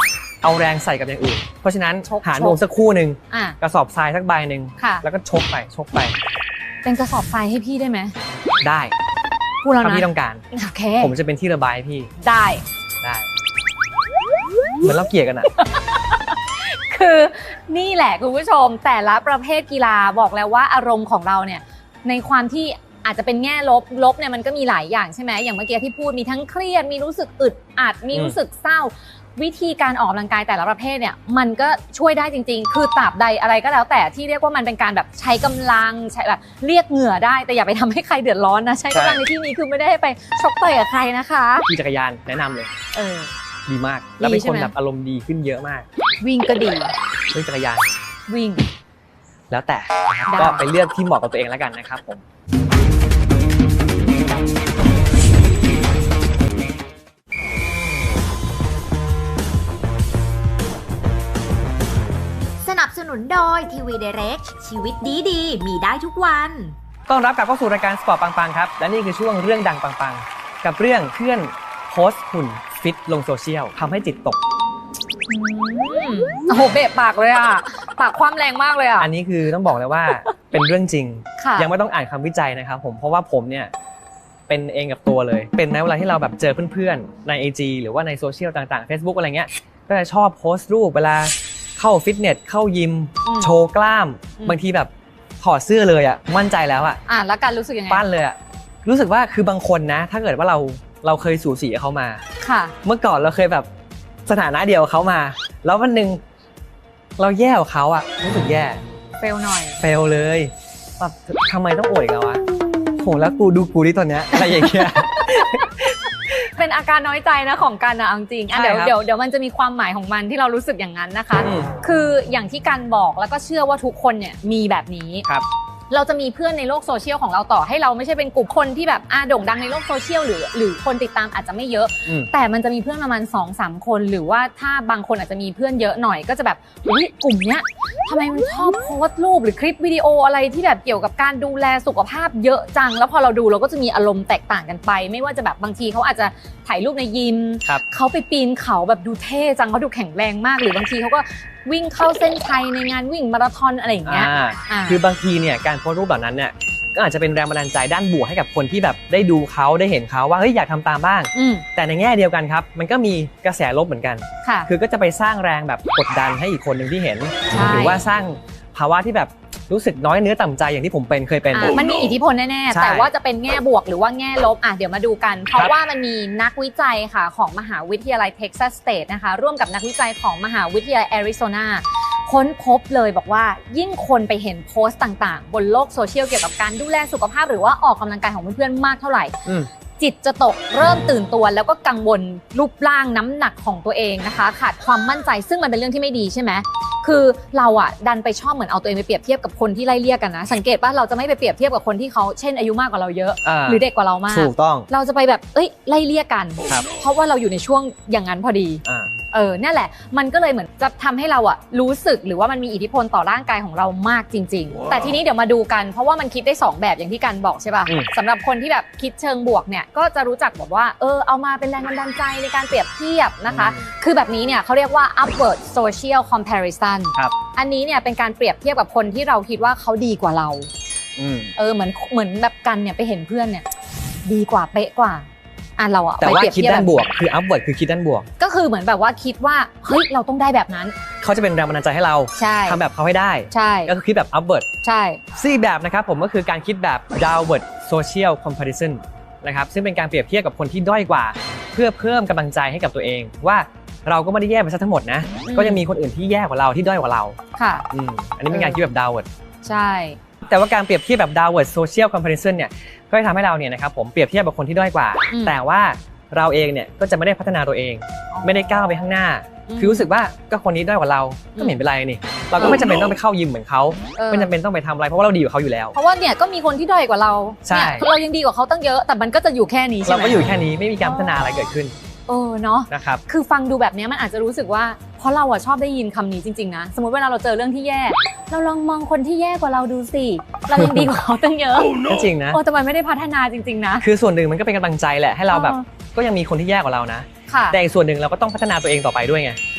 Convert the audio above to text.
เอาแรงใส่กับอย่างอื่น เพราะฉะนั้นชกหาชกนวมสักคู่หนึ่งอ่ากระสอบทรายสักใบหนึ่งค่ะแล้วก็ชกไปชกไป เป็นกระสอบทรายให้พี่ได้ไหมได้ พูดแล้วถ้านะพี่ต้องการ โอเค ผมจะเป็นที่ระบายให้พี่ ได้ ได้ เหมือนเราเกลียดกันอะ คือนี่แหละคุณผู้ชม แต่ละประเภทกีฬาบอกแล้วว่าอารมณ์ของเราเนี่ยในความที่อาจจะเป็นแง่ลบลบเนี่ยมันก็มีหลายอย่างใช่ไหมอย่างเมื่อกี้ที่พูดมีทั้งเครียดมีรู้สึกอึดอัดมีอืมรู้สึกเศร้า วิธีการออกกำลังกายแต่ละประเภทเนี่ยมันก็ช่วยได้จริง ๆ คือตราบใดอะไรก็แล้ว แต่ที่เรียกว่ามันเป็นการแบบใช้กำลังใช้แบบเรียกเหงื่อได้แต่อย่าไปทำให้ใครเดือดร้อนนะใช้กำลังในที่นี้คือไม่ได้ให้ไปชกต่อยกับใครนะคะขี่จักรยานแนะนำเลยเออดีมาก แล้วเป็นดีใช่คนไหมแบบอารมณ์ดีขึ้นเยอะมาก วิ่งก็ดีเรื่องจักรยานวิ่ง แล้วแต่นะครับได้ก็ไปเลือกที่เหมาะกับตัวเองแล้วกันนะครับผม สนับสนุนโดยทีวีเดเร็กชีวิตดีดีๆมีได้ทุกวันต้อนรับกลับเข้าสู่รายการสปอร์ตปังๆครับ และนี่คือช่วงเรื่องดังปังๆ กับเรื่องเพื่อนโพสต์หุ่นฟิตลงโซเชียลทำให้จิตตกอืมโอ้โหเบะปากเลยอะ ปากความแรงมากเลยอะ อันนี้คือต้องบอกเลยว่า เป็นเรื่องจริง ค่ะ ยังไม่ต้องอ่านคำวิจัยนะครับผมเพราะว่าผมเนี่ย เป็นเองกับตัวเลย เป็นในเวลาที่เราแบบเจอเพื่อนๆ ใน IG หรือว่าในโซเชียลต่างๆ Facebook อะไรเงี้ย ก็จะชอบโพสต์รูปเวลา เข้าฟิตเนสเข้ายิม อืมโชว์กล้าม อืม บางทีแบบถอดเสื้อเลยอะมั่นใจแล้วอะอ่านแล้วกันรู้สึกยังไงปั้นเลยอะรู้สึกว่าคือบางคนนะ ถ้าเกิดว่าเราเราเคยสู่สีกับเขามา ค่ะ เมื่อก่อนเราเคยแบบสถานะเดียวกับเขามา แล้ววันหนึ่งเราแย่กับเขาอะรู้สึกแย่ เฟลหน่อย เฟลเลยแบบทำไมต้องโอยกันวะโหแล้วกูดูกูที่ตอนเนี้ยอะไรอย่างเงี้ยเป็น อาการน้อยใจนะของกันนะเอาจริงอะใช่เดี๋ยวครับเดี๋ยวเดี๋ยวมันจะมีความหมายของมันที่เรารู้สึกอย่างนั้นนะคะ อืมคืออย่างที่กันบอกแล้วก็เชื่อว่าทุกคนเนี่ยมีแบบนี้ ครับ เราจะมีเพื่อนในโลกโซเชียลของเราต่อให้เราไม่ใช่เป็นกลุ่มคนที่แบบอ่าโด่งดังในโลกโซเชียลหรือ หรือคนติดตามอาจจะไม่เยอะ อืม แต่มันจะมีเพื่อนประมาณ2อสามคน หรือว่าถ้าบางคนอาจจะมีเพื่อนเยอะหน่อยก็จะแบบอุ้ยกลุ่มเนี้ยทำไมมันชอบโพสต์รูปหรือคลิปวิดีโออะไรที่แบบเกี่ยวกับการดูแลสุขภาพเยอะจัง แล้วพอเราดูเราก็จะมีอารมณ์แตกต่างกันไป ไม่ว่าจะแบบบางทีเขาอาจจะถ่ายรูปในยิม ครับ เขาไปปีนเขาแบบดูเท่จังเขาดูแข็งแรงมาก หรือบางทีเขาก็ วิ่งเข้าเส้นชัยในงานวิ่งมาราธอนอะไรอย่างเงี้ยอ่าอ่าคือบางทีเนี่ยการโพสต์รูปแบบนั้นเนี่ยก็อาจจะเป็นแรงบันดาลใจด้านบวกให้กับคนที่แบบได้ดูเขาได้เห็นเขาว่าเฮ้ยอยากทำตามบ้างอืมแต่ในแง่เดียวกันครับ มันก็มีกระแสลบเหมือนกันค่ะคือก็จะไปสร้างแรงแบบกดดันให้อีกคนหนึ่งที่เห็นใช่หรือว่าสร้างภาวะที่แบบ รู้สึกน้อยเนื้อต่ำใจอย่างที่ผมเป็นเคยเป็น อะมันมีอิทธิพลแน่ใช่ ๆ แต่ว่าจะเป็นแง่บวกหรือว่าแง่ลบอะเดี๋ยวมาดูกัน เพราะว่ามันมีนักวิจัยค่ะของมหาวิทยาลัยเท็กซัสสเตทนะคะ ร่วมกับนักวิจัยของมหาวิทยาลัยแอริโซนาค้นพบเลยบอกว่ายิ่งคนไปเห็นโพสต์ต่างๆ บนโลกโซเชียลเกี่ยวกับการดูแลสุขภาพหรือว่าออกกำลังกายของเพื่อนๆมากเท่าไหร่ อืม จิตจะตกเริ่มตื่นตัวแล้วก็กังวลรูปร่างน้ำหนักของตัวเองนะคะ ขาดความมั่นใจซึ่งมันเป็นเรื่องที่ไม่ดีใช่ไหม คือเราอะดันไปชอบเหมือนเอาตัวเองไปเปรียบเทียบกับคนที่ไล่เลี่ยกันนะ สังเกตป่ะเราจะไม่ไปเปรียบเทียบกับคนที่เขาเช่นอายุมากกว่าเราเยอะาหรือเด็กกว่าเรามาก ถูกต้อง เราจะไปแบบเอ้ยไล่เลี่ยกัน ครับ เพราะว่าเราอยู่ในช่วงอย่างนั้นพอดี อ่า เออนั่นแหละ มันก็เลยเหมือนจะทำให้เราอะรู้สึกหรือว่ามันมีอิทธิพลต่อร่างกายของเรามากจริง ๆ แต่ทีนี้เดี๋ยวมาดูกัน เพราะว่ามันคิดได้2แบบอย่างที่กันบอกใช่ป่ะอืมสำหรับคนที่แบบคิดเชิงบวกเนี่ยก็จะรู้จักแบบว่าเออเอามาเป็นแรงบันดาลใจในการเปรียบเทียบนะคะ คือแบบนี้เนี่ยเขาเรียกว่า upward social comparison ครับ อันนี้เนี่ยเป็นการเปรียบเทียบกับคนที่เราคิดว่าเขาดีกว่าเรา อืม เออเหมือนเหมือนแบบกันเนี่ยไปเห็นเพื่อนเนี่ย ดีกว่าเป๊ะกว่าอะเราอะแต่ไปว่าเปรียบคิดเทียบด้านแบบบวก คือ upward คือคิดด้านบวก ก็คือเหมือนแบบว่าคิดว่าเฮ้ยเราต้องได้แบบนั้น เขาจะเป็นแรงบันดาลใจให้เราใช่ ทำแบบเขาให้ได้ ใช่ก็คือคิดแบบ upward ใช่ซึ่งอีกแบบนะครับผมก็คือการคิดแบบ downward social comparison นะครับซึ่งเป็นการเปรียบเทียบกับคนที่ด้อยกว่า เพื่อเพิ่มกำลังใจให้กับตัวเองว่า เราก็ไม่ได้แย่ไปซะทั้งหมดนะ อืม ก็ยังมีคนอื่นที่แย่กว่าเราที่ด้อยกว่าเราค่ะ อืมอันนี้เป็นการคิดแบบ downward ใช่ แต่ว่าการเปรียบเทียบแบบ downward social comparison เนี่ย ก็จะทำให้เราเนี่ยนะครับผมเปรียบเทียบกับคนที่ด้อยกว่า อืม แต่ว่าเราเองเนี่ยก็จะไม่ได้พัฒนาตัวเอง ไม่ได้ก้าวไปข้างหน้าอืมคือรู้สึกว่าก็คนนี้ด้อยกว่าเรา ก็ไม่เห็นเป็นไรนี่ เราก็ไม่จำเป็นต้องไปเข้ายิมเหมือนเขาเออไม่จำเป็นต้องไปทำอะไรเพราะว่าเราดีกว่าเขาอยู่แล้ว เพราะว่าเนี่ยก็มีคนที่ด้อยกว่าเราใช่ เนี่ยเรายังดีกว่าเขาตั้งเยอะ แต่มันก็จะอยู่แค่นี้ใช่เราไหมก็อยู่แค่นี้ไม่มีการพัฒนาอะไรเกิดขึ้น เออเนาะนะครับคือฟังดูแบบเนี้ยมันอาจจะรู้สึกว่าเพราะเราอะชอบได้ยินคำนี้จริงๆนะ สมมติเวลาเราเจอเรื่องที่แย่ เราลองมองคนที่แย่กว่าเราดูสิ เรายังดีกว่าเขาตั้งเยอะก็จริงนะโอ้แต่มันไม่ได้พัฒนาจริงๆนะ คือส่วนหนึ่งมันก็เป็นกำลังใจแหละให้เราแบบออก็ยังมีคนที่แย่กว่าเรานะค่ะแต่อีกส่วนหนึ่งเราก็ต้องพัฒนาตัวเองต่อไปด้วยไง